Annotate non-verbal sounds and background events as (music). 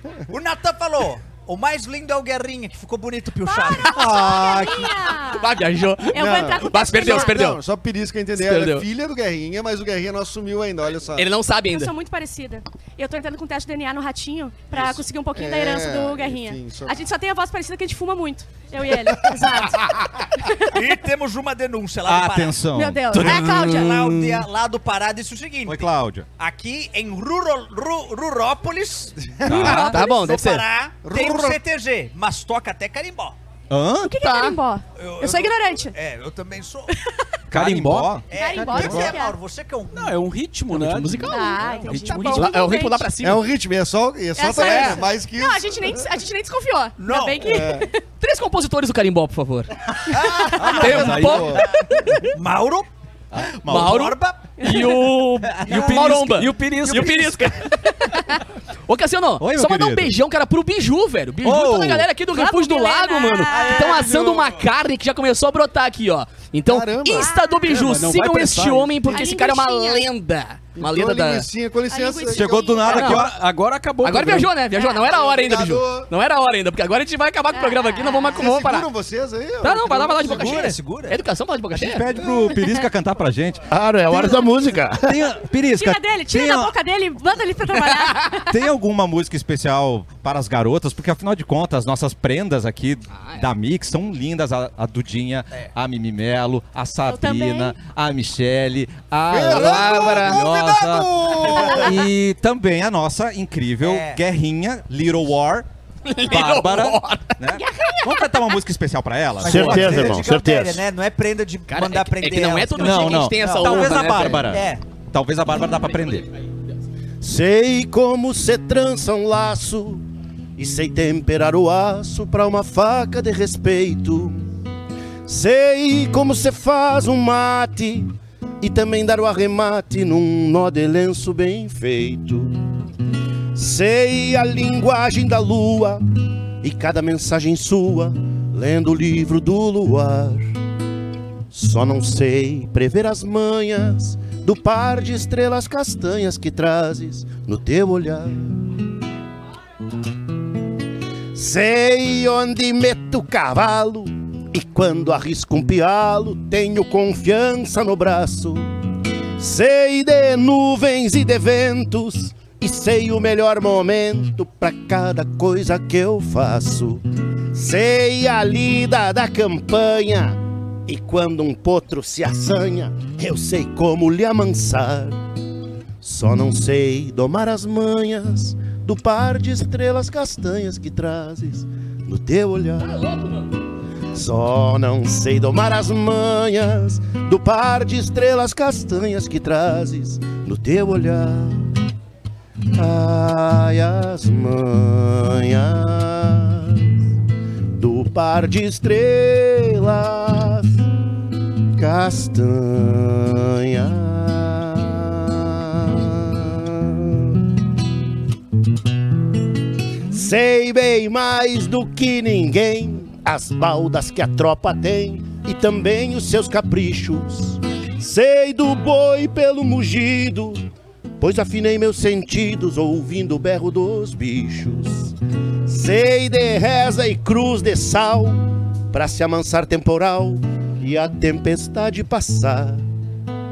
um- O Natan falou. O mais lindo é o Guerrinha, que ficou bonito piochado. Ah, que... Bah, viajou. eu vou entrar com o Mas perdeu, teste perdeu. Não, só perisca entender. Perdeu. Ela é filha do Guerrinha, mas o Guerrinha não assumiu ainda, olha só. Ele não sabe Eu ainda. sou muito parecida. Eu tô entrando com teste de DNA no ratinho pra conseguir um pouquinho da herança É, do Guerrinha. enfim, só- A gente só tem a voz parecida que a gente fuma muito. Eu (laughs) e ele. Exato. e temos uma denúncia lá do Pará. Atenção. Meu Deus. É, Cláudia. Cláudia, lá do Pará, disse o seguinte. Oi, Cláudia. Aqui em Ruro- Ru- Rurópolis, Tá. Tá bom, no deve ser. Pará, tem um Ruro- CTG, mas toca até carimbó. Hã? O que, que Tá. é carimbó? Eu- Eu, eu sou não- ignorante. É, eu também sou. Carimbó? É, Carimbó, o que que não é, sei. Mauro? Você que é um... Não, é um ritmo, né? ritmo musical. Ah, É um entendi. ritmo Tá bom. ritmo. É o ritmo lá pra É cima. um ritmo, é só, é só Essa também, é. né? mais que isso. É. Não, a gente, nem, a gente nem desconfiou. Não. Ainda bem que... Três compositores do carimbó, por favor. Pô, Tempo Mauro, Mauro. Borba, e o. E o Maromba. E o Pirisca. E o Pirisca. (laughs) Ô, Cassiano, Oi, meu só mandar um querido. beijão, cara, pro Biju, velho. Biju e toda a galera aqui do Vamos, Refúgio do Helena. Lago, mano. Que estão assando uma carne que já começou a brotar aqui, ó. Então, Caramba. Insta do Biju, Caramba, não vai sigam prestar este isso. homem, porque A esse cara é uma linguiçinha. lenda. Uma lenda da. linguicinha, com licença. linguiça- Chegou do nada Não. aqui, ó. Agora, agora acabou. o Agora programa. viajou, né? Viajou. Não era a hora ainda, Biju. Obrigado. Não era a hora ainda, porque agora a gente vai acabar com o programa aqui, não vamos, mais- não Vocês vamos parar. seguram vocês aí? Tá, Não, não, vai lá, vai lá de boca segura, cheia. segura. Educação, fala de boca cheia. Pede pro Pirisca cantar pra gente. Claro, é a hora da música. Tem, a- Pirisca, Tira dele, tira tem da a- boca dele, manda ele pra (laughs) trabalhar. Tem alguma música especial para as garotas? Porque afinal de contas, as nossas prendas aqui da Mix são lindas. A, a Dudinha, a Mimi Melo, a Sabina, também. a Michele, a Fernando Bárbara. Convidado! E também a nossa incrível É. Guerrinha, Little War. Bárbara. né? Vamos cantar uma música especial pra ela? Mas Certeza, Prenda de irmão, Galdéria, certeza. Né? Não é prenda de Cara, mandar é, que, é prender. que não é elas, todo né? dia Não, que a gente não. tem essa Talvez honra, a né, velho? Bárbara. É. Talvez a Bárbara dá pra aprender. Sei como se trança um laço e sei temperar o aço para uma faca de respeito. Sei como se faz um mate e também dar o arremate num nó de lenço bem feito. Sei a linguagem da lua e cada mensagem sua lendo o livro do luar. Só não sei prever as manhas do par de estrelas castanhas que trazes no teu olhar. Sei onde meto o cavalo e quando arrisco um pialo tenho confiança no braço. Sei de nuvens e de ventos e sei o melhor momento para cada coisa que eu faço. Sei a lida da campanha e quando um potro se assanha, eu sei como lhe amansar. Só não sei domar as manhas do par de estrelas castanhas que trazes no teu olhar. Só não sei domar as manhas do par de estrelas castanhas que trazes no teu olhar. Ai, as manhas do par de estrelas castanha. Sei bem mais do que ninguém as baldas que a tropa tem e também os seus caprichos. Sei do boi pelo mugido, pois afinei meus sentidos ouvindo o berro dos bichos. Sei de reza e cruz de sal, pra se amansar temporal e a tempestade passar.